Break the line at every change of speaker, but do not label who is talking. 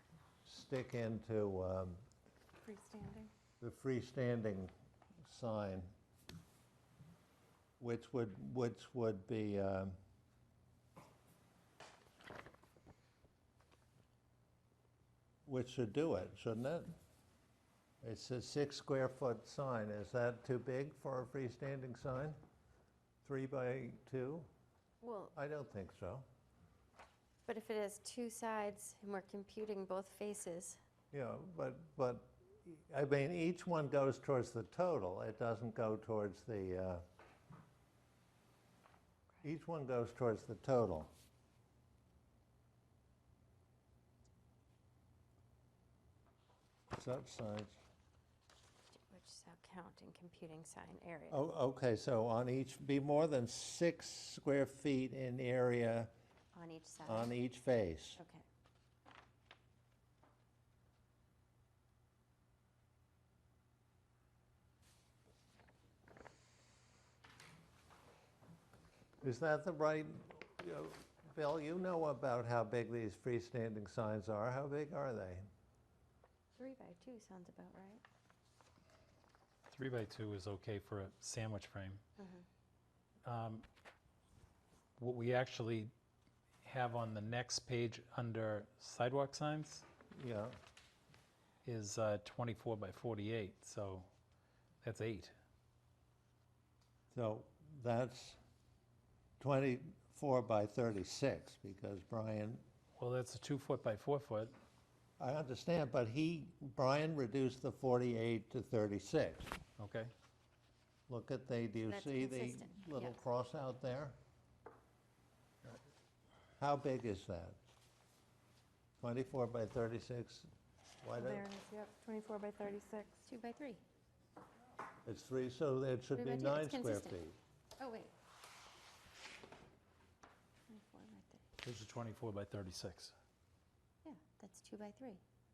stick into um,
freestanding.
the freestanding sign, which would, which would be, um, which should do it, shouldn't it? It's a six square foot sign. Is that too big for a freestanding sign? Three by two?
Well,
I don't think so.
but if it has two sides and we're computing both faces,
Yeah, but, but, I mean, each one goes towards the total, it doesn't go towards the, uh, each one goes towards the total. Such signs,
which is how count in computing sign area.
oh, okay, so on each, be more than six square feet in area
On each side.
on e- each face.
Okay.
Is that the right, you know, Bill, you know about how big these freestanding signs are, how big are they?
Three by two sounds about right.
Three by two is okay for a sandwich frame.
Mm-hmm.
Um, What we actually have on the next page under sidewalk signs
Yeah.
is uh, 24 by 48, so that's eight.
So that's 24 by 36, because Brian,
Well, that's a two foot by four foot.
I understand, but he, Brian reduced the 48 to 36.
Okay,
Look at the, do you
That's
see the
consistent,
little
yes.
cross out there? How big is that? 24 by 36? Why don't,
There it is, yep, 24 by 36.
Two by three.
it's three, so it should
Three
be
by two,
nine
it's
square
consistent.
feet.
Oh, wait. 24 by three.
this is 24 by 36.
Yeah, that's two by three.